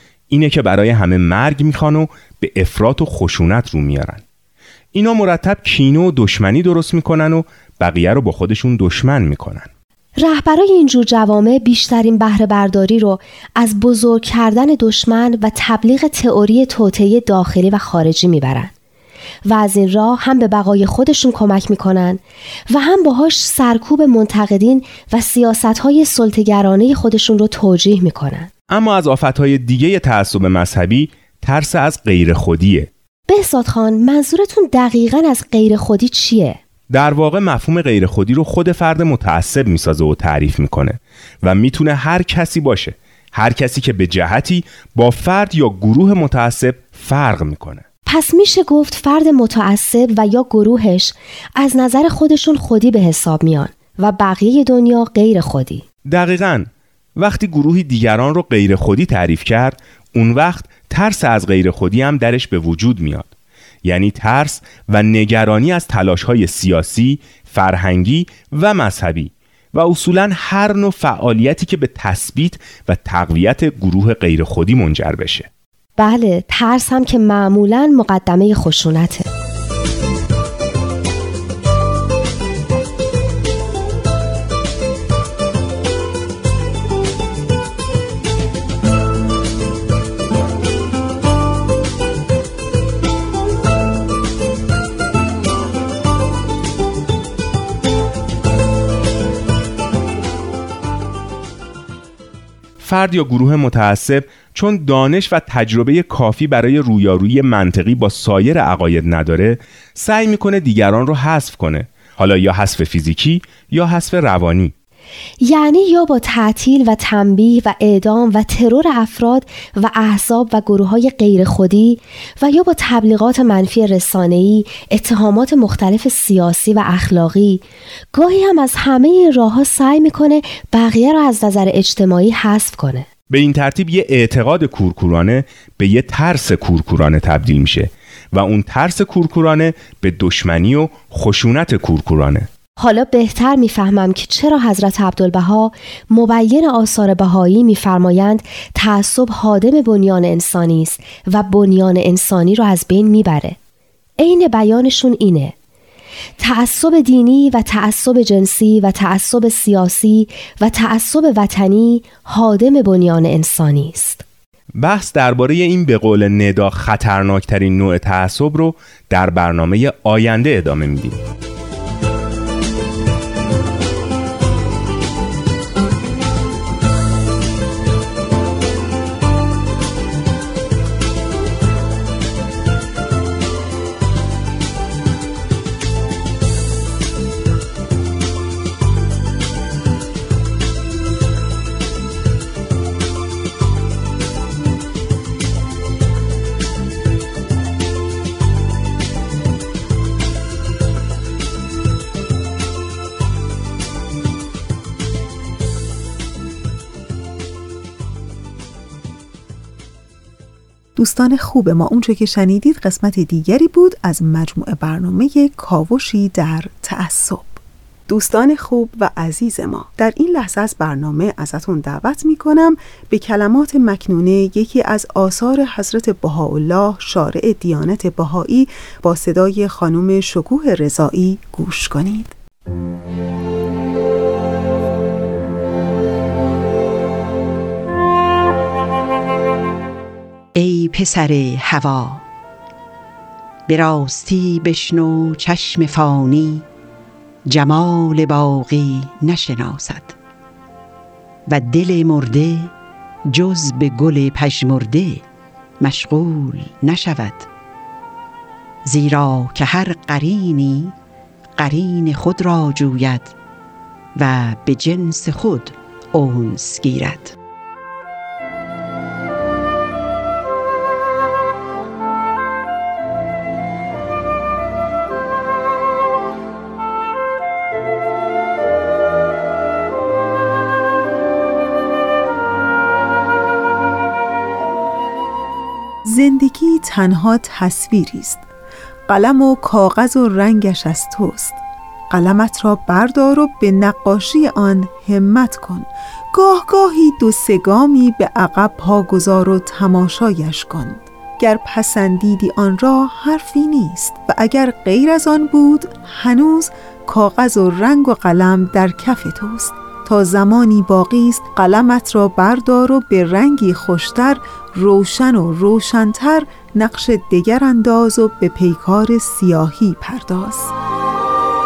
اینه که برای همه مرگ می‌خوان و به افراط و خشونت رو میارن. اینا مرتب کینه و دشمنی درست می‌کنن و بقیه رو با خودشون دشمن می‌کنن. رهبرای اینجور جوامع بیشترین بهره برداری رو از بزرگ کردن دشمن و تبلیغ تئوری توطئه داخلی و خارجی می‌برن. و از این راه هم به بقای خودشون کمک می‌کنن و هم باهاش سرکوب منتقدین و سیاست های سلطگرانه خودشون رو توجیه می‌کنن. اما از آفتهای دیگه تعصب مذهبی ترس از غیر خودیه بهزاد خان منظورتون دقیقا از غیر خودی چیه؟ در واقع مفهوم غیر خودی رو خود فرد متعصب می‌سازه و تعریف می‌کنه و می‌تونه هر کسی باشه هر کسی که به جهتی با فرد یا گروه متعصب فرق می‌کنه. پس میشه گفت فرد متعصب و یا گروهش از نظر خودشون خودی به حساب میان و بقیه دنیا غیر خودی دقیقا. وقتی گروهی دیگران رو غیر خودی تعریف کرد اون وقت ترس از غیر خودی هم درش به وجود میاد. یعنی ترس و نگرانی از تلاش های سیاسی، فرهنگی و مذهبی و اصولا هر نوع فعالیتی که به تثبیت و تقویت گروه غیر خودی منجر بشه. بله ترس هم که معمولا مقدمه خشونته. فرد یا گروه متعصب چون دانش و تجربه کافی برای رویارویی منطقی با سایر عقاید نداره سعی می‌کنه دیگران رو حذف کنه. حالا یا حذف فیزیکی یا حذف روانی. یعنی یا با تعطیل و تنبیه و اعدام و ترور افراد و احزاب و گروه های غیر خودی و یا با تبلیغات منفی رسانه‌ای، اتهامات مختلف سیاسی و اخلاقی. گاهی هم از همه راه ها سعی می‌کنه بقیه را از نظر اجتماعی حذف کنه. به این ترتیب یه اعتقاد کورکورانه به یه ترس کورکورانه تبدیل میشه و اون ترس کورکورانه به دشمنی و خشونت کورکورانه. حالا بهتر می‌فهمم که چرا حضرت عبدالبها مبین آثار بهایی میفرمایند تعصب حادم بنیان انسانی است و بنیان انسانی را از بین می‌بره. عین بیانشون اینه. تعصب دینی و تعصب جنسی و تعصب سیاسی و تعصب وطنی حادم بنیان انسانی است. بحث درباره این به قول ندا خطرناکترین نوع تعصب رو در برنامه آینده ادامه میدیم. دوستان خوب ما. اونچه که شنیدید قسمت دیگری بود از مجموعه برنامه کاوشی در تعصب. دوستان خوب و عزیز ما در این لحظه از برنامه ازتون دعوت می کنم به کلمات مکنونه یکی از آثار حضرت بهاءالله شارع دیانت بهایی با صدای خانم شکوه رضایی گوش کنید. ای پسر هوا به راستی بشنو چشم فانی جمال باقی نشناسد. و دل مرده جز به گل پژمرده مشغول نشود. زیرا که هر قرینی قرین خود را جوید و به جنس خود اونس گیرد. تنها تصویری است. قلم و کاغذ و رنگش از توست. قلمت را بردار و به نقاشی آن همت کن. گاه گاهی دو سگامی به عقب پاگذار و تماشایش کن. گر پسندیدی آن را حرفی نیست و اگر غیر از آن بود هنوز کاغذ و رنگ و قلم در کف توست. تا زمانی باقی است قلمت را بردار و به رنگی خوشتر روشن و روشنتر نقش دگر انداز و به پیکار سیاهی پرداز.